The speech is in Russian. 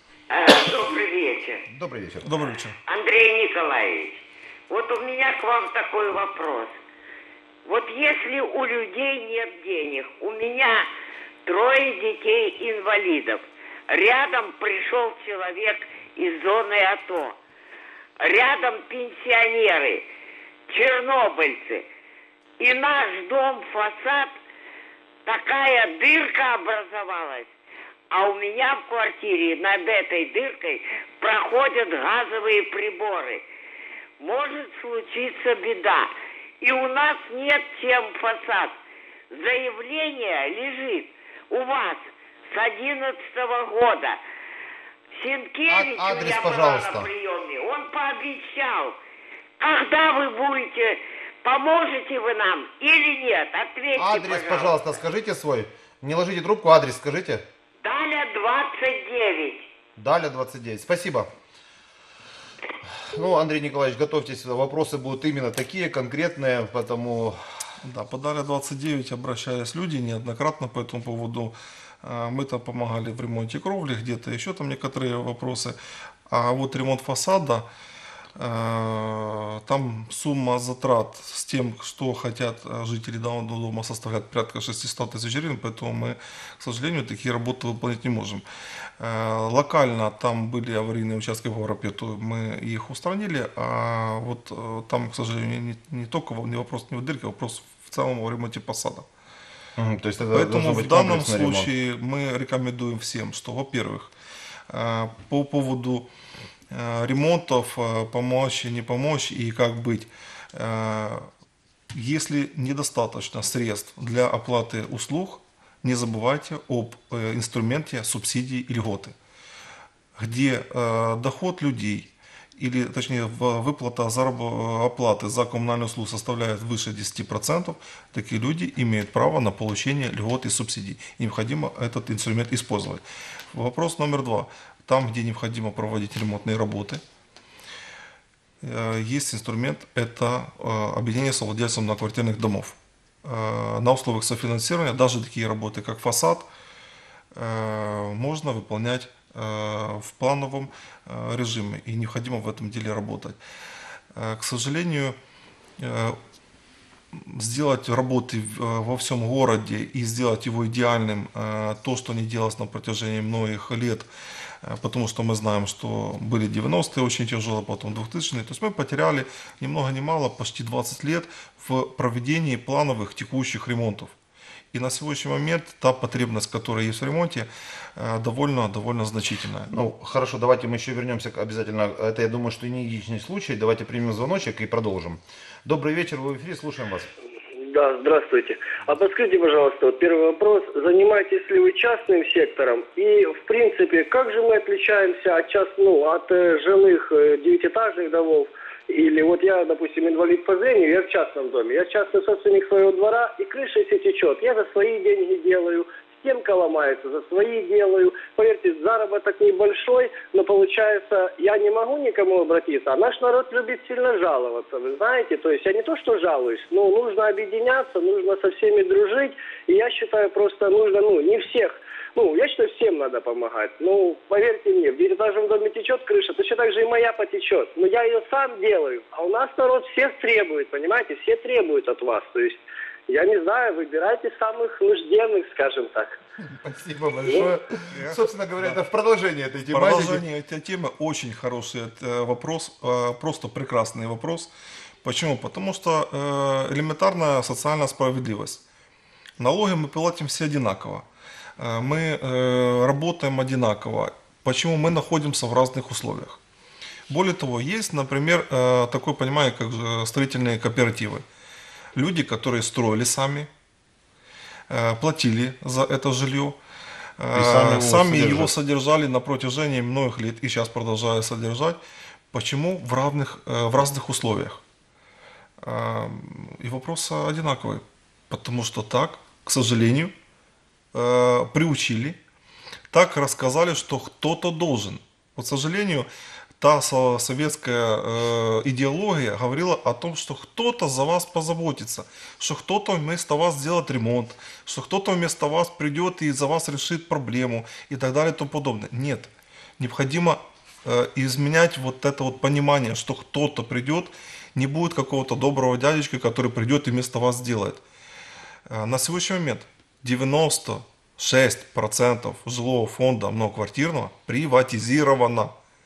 Добрый вечер. Добрый вечер. Добрый вечер. Андрей Николаевич, вот у меня к вам такой вопрос. Вот если у людей нет денег, у меня трое детей-инвалидов, рядом пришел человек из зоны АТО, рядом пенсионеры, чернобыльцы, и наш дом, фасад, такая дырка образовалась, а у меня в квартире над этой дыркой проходят газовые приборы. Может случиться беда. И у нас нет чем фасад. Заявление лежит у вас с одиннадцатого года. Синкевич А- адрес, я была пожалуйста. на приеме, он пообещал. Когда вы будете, поможете вы нам или нет? Ответьте, Адрес, пожалуйста, скажите свой. Не ложите трубку, адрес скажите. Даля 29. Далее 29. Спасибо. Ну, Андрей Николаевич, готовьтесь, вопросы будут именно такие, конкретные, поэтому Да, по Дале 29 обращались люди неоднократно по этому поводу. Э, Мы там помогали в ремонте кровли, где-то еще там некоторые вопросы. А вот ремонт фасада, там сумма затрат с тем, что хотят э, жители данного дома, составляет порядка 600 тысяч гривен, поэтому мы, к сожалению, такие работы выполнять не можем. Э, Локально там были аварийные участки по парапету, мы их устранили, а вот э, там, к сожалению, не, не только не вопрос не в дырке, а вопрос в целом о ремонте фасада. мгм, то есть это Поэтому в данном комплексный ремонт. случае мы рекомендуем всем, что, во-первых, э, по поводу э, ремонтов, э, помочь, не помочь и как быть, э, если недостаточно средств для оплаты услуг, не забывайте об э, инструменте субсидии и льготы, где э, доход людей или точнее выплата оплаты за коммунальную услугу составляет выше 10%, такие люди имеют право на получение льгот и субсидий. Необходимо этот инструмент использовать. Вопрос номер два. Там, где необходимо проводить ремонтные работы, э, есть инструмент, это э, объединение совладельцев многоквартирных домов. Э, На условиях софинансирования даже такие работы, как фасад, можно выполнять в плановом режиме и необходимо в этом деле работать. К сожалению, сделать работы во всем городе и сделать его идеальным, то, что не делалось на протяжении многих лет, потому что мы знаем, что были 90-е очень тяжелые, потом 2000-е, то есть мы потеряли ни много ни мало почти 20 лет в проведении плановых текущих ремонтов. И на сегодняшний момент та потребность, которая есть в ремонте, э, довольно, довольно значительная. Ну, хорошо, давайте мы еще вернемся обязательно. Это, я думаю, что не единичный случай. Давайте примем звоночек и продолжим. Добрый вечер, вы в эфире, слушаем вас. Да, здравствуйте. А подскажите, пожалуйста, вот первый вопрос. Занимаетесь ли вы частным сектором? И, в принципе, как же мы отличаемся от, част... ну, от э, жилых э, девятиэтажных домов? Или вот я, допустим, инвалид по зрению, я в частном доме. Я частный собственник своего двора, и крыша если течет. Я за свои деньги делаю, стенка ломается, за свои делаю. Поверьте, заработок небольшой, но получается, я не могу никому обратиться. А наш народ любит сильно жаловаться, вы знаете. То есть я не то, что жалуюсь, но нужно объединяться, нужно со всеми дружить. И я считаю, просто нужно, ну, не всех ну, я считаю, всем надо помогать. Ну, поверьте мне, в девятиэтажном доме течет крыша, точно так же и моя потечет. Но я ее сам делаю. А у нас народ всех требует, понимаете? Все требуют от вас. То есть, я не знаю, выбирайте самых нужденных, скажем так. Спасибо большое. Собственно говоря, это в продолжение этой тематики. Продолжение этой темы очень хороший э, вопрос, э, просто прекрасный вопрос, Почему? Потому что э, элементарная социальная справедливость. Налоги мы платим все одинаково. Мы работаем одинаково. Почему мы находимся в разных условиях? Более того, есть, например, такое понимание, как строительные кооперативы. Люди, которые строили сами, э, платили за это жилье, э, И сами его сами его содержат. содержали на протяжении многих лет и сейчас продолжают содержать. Почему в, равных, э, в разных условиях? Э, И вопрос одинаковый. Потому что так, к сожалению, э, приучили, так рассказали, что кто-то должен. Вот, к сожалению, та со- советская э, идеология говорила о том, что кто-то за вас позаботится, что кто-то вместо вас сделает ремонт, что кто-то вместо вас придет и за вас решит проблему и так далее и тому подобное. Нет, необходимо э, изменять вот это вот понимание, что кто-то придет, не будет какого-то доброго дядечки, который придет и вместо вас сделает. Э, На сегодняшний момент 96% жилого фонда многоквартирного приватизировано.